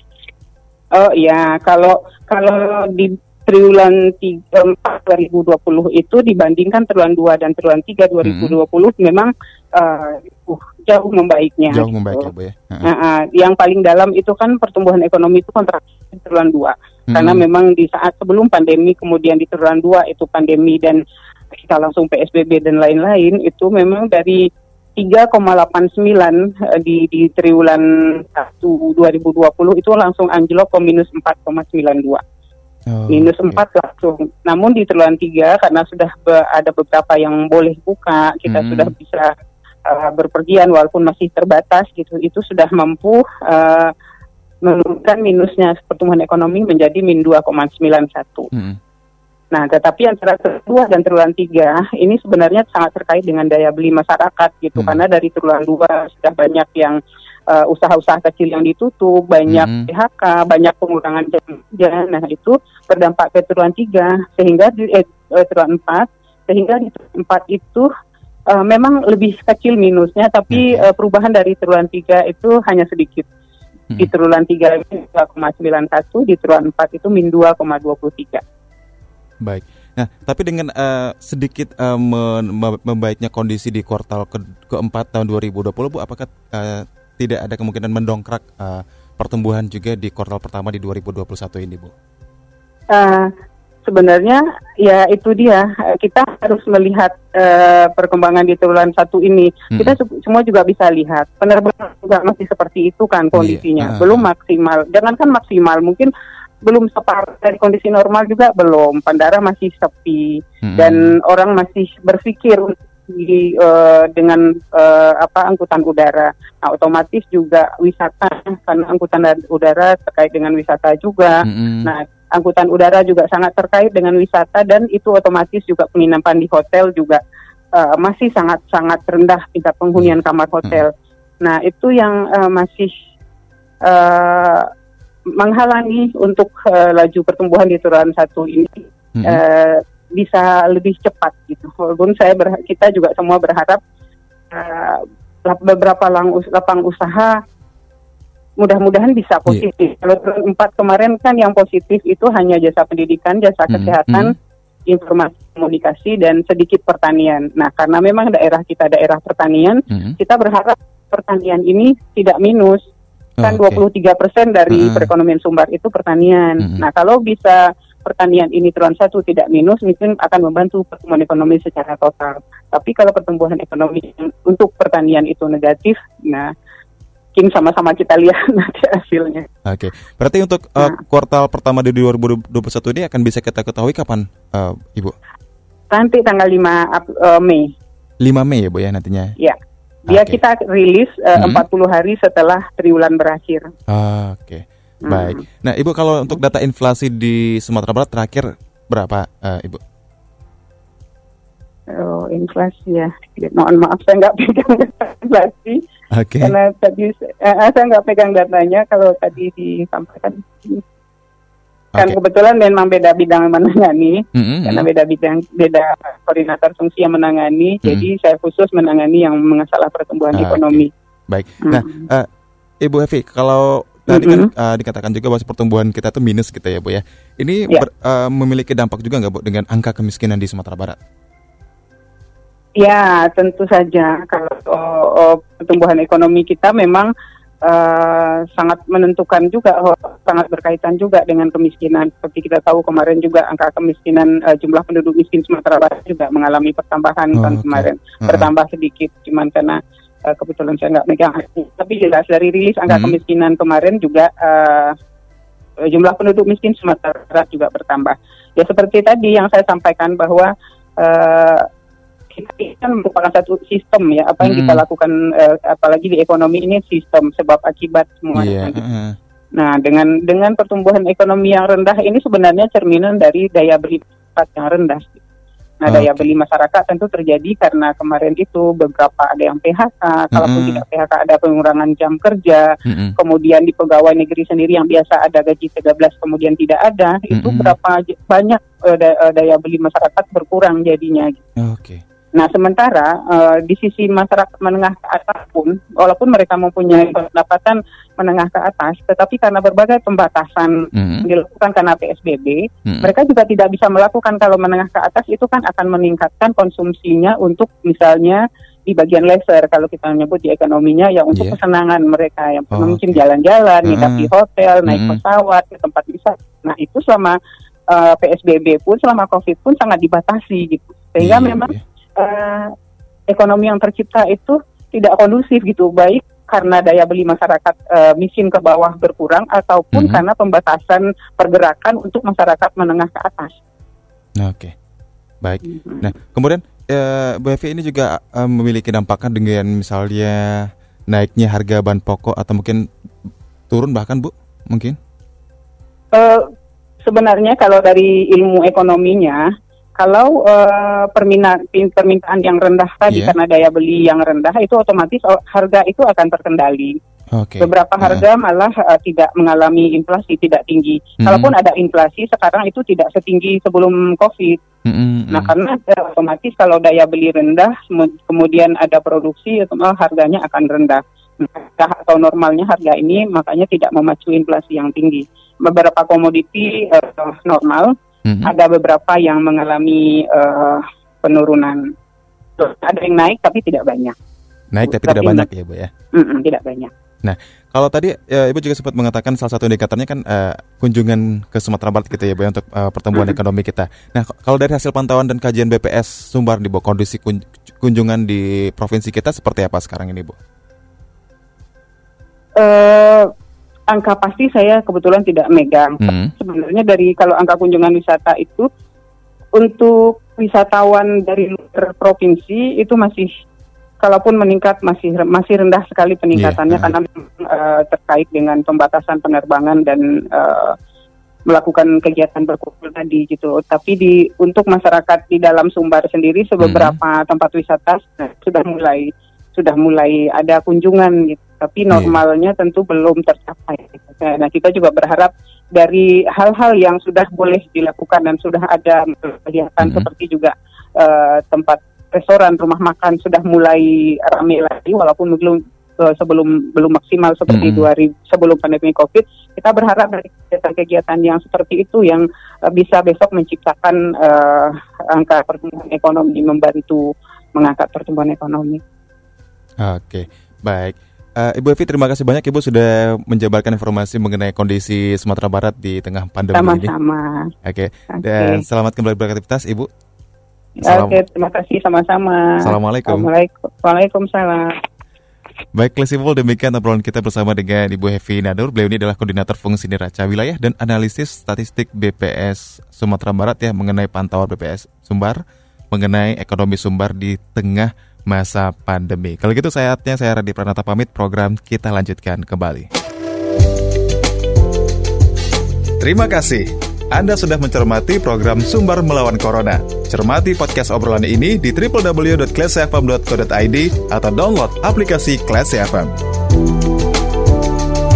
Oh iya, kalau kalau di triwulan 3, 4 2020 itu dibandingkan triwulan 2 dan triwulan 3 2020 memang eh, uh, jauh membaiknya. Jauh gitu. membaik ya Bu ya. Heeh. Nah, ah, yang paling dalam itu kan pertumbuhan ekonomi itu kontraksi di triwulan 2. Karena Mm. memang di saat sebelum pandemi kemudian di triwulan 2 itu pandemi dan kita langsung PSBB dan lain-lain itu memang dari 3,89 eh, di di triwulan 1 2020 itu langsung anjlok ke minus 4,92 Oh, minus oke. 4 langsung. Namun di triwulan 3 karena sudah be- ada beberapa yang boleh buka, kita Hmm. sudah bisa uh, berpergian walaupun masih terbatas gitu. Itu sudah mampu uh, menurunkan minusnya pertumbuhan ekonomi menjadi min 2,91. Mm-mm. Nah, tetapi antara triwulan 2 dan triwulan 3 ini sebenarnya sangat terkait dengan daya beli masyarakat gitu. Hmm. Karena dari triwulan 2 sudah banyak yang uh, usaha-usaha kecil yang ditutup, banyak Hmm. PHK, banyak pengurangan jam kerja. Nah, itu berdampak ke triwulan 3 sehingga di eh, eh, triwulan 4 sehingga di triwulan 4 itu uh, memang lebih kecil minusnya tapi Oke. uh, perubahan dari triwulan 3 itu hanya sedikit. Hmm. Di triwulan 3 itu 2,91, di triwulan 4 itu min 2,23. Baik. Nah, tapi dengan eh, sedikit mem- membaiknya kondisi di kuartal ke keempat tahun 2020, Bu, apakah eh, tidak ada kemungkinan mendongkrak eh, pertumbuhan juga di kuartal pertama di 2021 ini, Bu? Eh, sebenarnya ya itu dia kita harus melihat eh, perkembangan di triwulan satu ini. Mm-mm. Kita se- semua juga bisa lihat penerbangan juga masih seperti itu kan kondisinya, Iya, ah, belum ah. maksimal. Jangankan maksimal, mungkin belum separuh dari kondisi normal juga belum. Bandara masih sepi Mm-mm. dan orang masih berpikir di eh, dengan eh, apa angkutan udara. Nah, otomatis juga wisata karena angkutan udara terkait dengan wisata juga. Mm-mm. Nah, angkutan udara juga sangat terkait dengan wisata dan itu otomatis juga penginapan di hotel juga eh, masih sangat sangat rendah tingkat penghunian kamar hotel. Nah, itu yang eh, masih menghalangi untuk eh, laju pertumbuhan di triwulan satu ini Mm-mm. eh, bisa lebih cepat gitu. Walaupun saya berha- kita juga semua berharap lap- beberapa lang lapang usaha mudah-mudahan bisa positif. Kalau triwulan empat kemarin kan yang positif itu hanya jasa pendidikan, jasa Hmm, kesehatan, informasi komunikasi dan sedikit pertanian. Nah, karena memang daerah kita daerah pertanian, Mm-mm. kita berharap pertanian ini tidak minus. Kan Oh, oke. 23 persen dari Heeh. perekonomian Sumbar itu pertanian. Mm-mm. Nah, kalau bisa pertanian ini triwulan satu tidak minus, mungkin akan membantu pertumbuhan ekonomi secara total. Tapi kalau pertumbuhan ekonomi untuk pertanian itu negatif, nah, mungkin sama-sama kita lihat nanti hasilnya. Oke. Berarti untuk eh, Nah. kuartal pertama di 2021 ini akan bisa kita ketahui kapan, eh, Ibu? Nanti tanggal 5 Ap- eh, Mei, 5 Mei ya, Bu ya nantinya. ya. Dia Oke. kita rilis eh, Mm-mm. 40 hari setelah triwulan berakhir. Ah, Oke. Hmm. Baik. Nah, Ibu kalau untuk data inflasi di Sumatera Barat terakhir berapa, eh, Ibu? Oh, inflasi ya. Mohon maaf saya nggak pegang data inflasi Oke. karena tadi eh, saya nggak pegang datanya kalau tadi disampaikan. Kan kebetulan memang beda bidang yang menangani, Mm-mm, karena mm. beda bidang, beda koordinator fungsi yang menangani. Mm. Jadi saya khusus menangani yang masalah pertumbuhan Ah, oke. ekonomi. Baik. Mm. Nah, eh, Ibu Evi, kalau tadi kan Mm-mm. eh, dikatakan juga bahwa pertumbuhan kita tuh minus gitu ya, Bu ya. Ini Ya. ber- eh, memiliki dampak juga nggak, Bu, dengan angka kemiskinan di Sumatera Barat? Ya, tentu saja kalau oh, oh, pertumbuhan ekonomi kita memang eh, sangat menentukan juga, oh, sangat berkaitan juga dengan kemiskinan. Seperti kita tahu kemarin juga angka kemiskinan eh, jumlah penduduk miskin Sumatera Barat juga mengalami pertambahan Oh, tahun oke. kemarin, Heeh. bertambah sedikit, cuman karena eh, kebetulan saya nggak megang. Tapi jelas dari rilis angka Hmm. kemiskinan kemarin juga eh, jumlah penduduk miskin Sumatera Barat juga bertambah. Ya seperti tadi yang saya sampaikan bahwa eh, kita ini kan merupakan satu sistem ya apa yang Mm. kita lakukan eh, apalagi di ekonomi ini sistem sebab akibat semua. Iya. heeh. Nah dengan dengan pertumbuhan ekonomi yang rendah ini sebenarnya cerminan dari daya beli masyarakat yang rendah. Nah daya Oke. beli masyarakat tentu terjadi karena kemarin itu beberapa ada yang PHK, kalaupun Mm-mm. tidak PHK ada pengurangan jam kerja, Mm-mm. kemudian di pegawai negeri sendiri yang biasa ada gaji 13 kemudian tidak ada, itu Mm-mm. berapa j- banyak eh, daya beli masyarakat berkurang jadinya. Oke. Nah, sementara eh, di sisi masyarakat menengah ke atas pun, walaupun mereka mempunyai pendapatan menengah ke atas, tetapi karena berbagai pembatasan Mm-mm. dilakukan karena PSBB, Mm-mm. mereka juga tidak bisa melakukan kalau menengah ke atas itu kan akan meningkatkan konsumsinya untuk misalnya di bagian leisure kalau kita menyebut di ekonominya ya untuk Iya. kesenangan mereka yang Oh, mungkin jalan-jalan, nginap Mm-mm. di hotel, naik Mm-mm. pesawat ke tempat wisata. Nah, itu selama eh, PSBB pun selama Covid pun sangat dibatasi gitu. Sehingga Iya, memang iya. Eh, ekonomi yang tercipta itu tidak kondusif gitu baik karena daya beli masyarakat eh, miskin ke bawah berkurang ataupun Mhm. karena pembatasan pergerakan untuk masyarakat menengah ke atas. Oke. Baik. Nah, kemudian eh, Bu Evi ini juga eh, memiliki dampaknya dengan misalnya naiknya harga bahan pokok atau mungkin turun bahkan Bu, mungkin? Eh, sebenarnya kalau dari ilmu ekonominya, kalau eh, permintaan permintaan yang rendah tadi Iya. karena daya beli yang rendah itu otomatis oh, harga itu akan terkendali. Oke. Beberapa Heeh. harga malah eh, tidak mengalami inflasi tidak tinggi. Mhm. Kalaupun ada inflasi sekarang itu tidak setinggi sebelum Covid. Mm-mm, Nah mm. karena eh, otomatis kalau daya beli rendah, kemudian ada produksi, otomatis harganya akan rendah. Nah, atau normalnya harga ini makanya tidak memacu inflasi yang tinggi. Beberapa komoditi eh, normal, Mm-mm. ada beberapa yang mengalami eh, penurunan. Ada yang naik tapi tidak banyak. Naik tapi tapi tidak banyak ya Bu ya. Mm-mm, tidak banyak. Kalau tadi ya, Ibu juga sempat mengatakan salah satu indikatornya kan eh, kunjungan ke Sumatera Barat gitu ya Bu ya, untuk eh, pertumbuhan Mhm. ekonomi kita. Nah, kalau dari hasil pantauan dan kajian BPS Sumbar di Bu, kondisi kun- kunjungan di provinsi kita seperti apa sekarang ini Bu? eh angka pasti saya kebetulan tidak megang. Hmm. Sebenarnya dari kalau angka kunjungan wisata itu untuk wisatawan dari luar provinsi itu masih kalaupun meningkat masih masih rendah sekali peningkatannya Iya, karena eh, terkait dengan pembatasan penerbangan dan eh, melakukan kegiatan berkumpul tadi gitu. Tapi di untuk masyarakat di dalam Sumbar sendiri sebeberapa tempat wisata sudah mulai sudah mulai ada kunjungan gitu. Tapi Iya. normalnya tentu belum tercapai. Nah kita juga berharap dari hal-hal yang sudah boleh dilakukan dan sudah ada kelihatan Mhm. seperti juga eh, tempat restoran, rumah makan sudah mulai ramai lagi walaupun belum eh, sebelum belum maksimal seperti Mhm. 2000 sebelum pandemi Covid. Kita berharap dari kegiatan-kegiatan yang seperti itu yang eh, bisa besok menciptakan eh, angka pertumbuhan ekonomi membantu mengangkat pertumbuhan ekonomi. Oke, baik. Eh, Ibu Evi, terima kasih banyak Ibu sudah menjabarkan informasi mengenai kondisi Sumatera Barat di tengah pandemi ini. Sama-sama. Oke, Oke. dan selamat kembali beraktivitas Ibu. Salam- Oke, terima kasih sama-sama. Assalamualaikum. Assalamualaikum. Waalaikumsalam. Baik, Klasiful, demikian obrolan kita bersama dengan Ibu Hevi Nadur. Beliau ini adalah Koordinator Fungsi Neraca Wilayah dan Analisis Statistik BPS Sumatera Barat ya mengenai pantauan BPS Sumbar mengenai ekonomi Sumbar di tengah masa pandemi. Kalau gitu saatnya saya Radhi Pranata pamit program kita lanjutkan kembali. Terima kasih. Anda sudah mencermati program Sumber Melawan Corona. Cermati podcast obrolan ini di www.classfm.co.id atau download aplikasi Classy FM.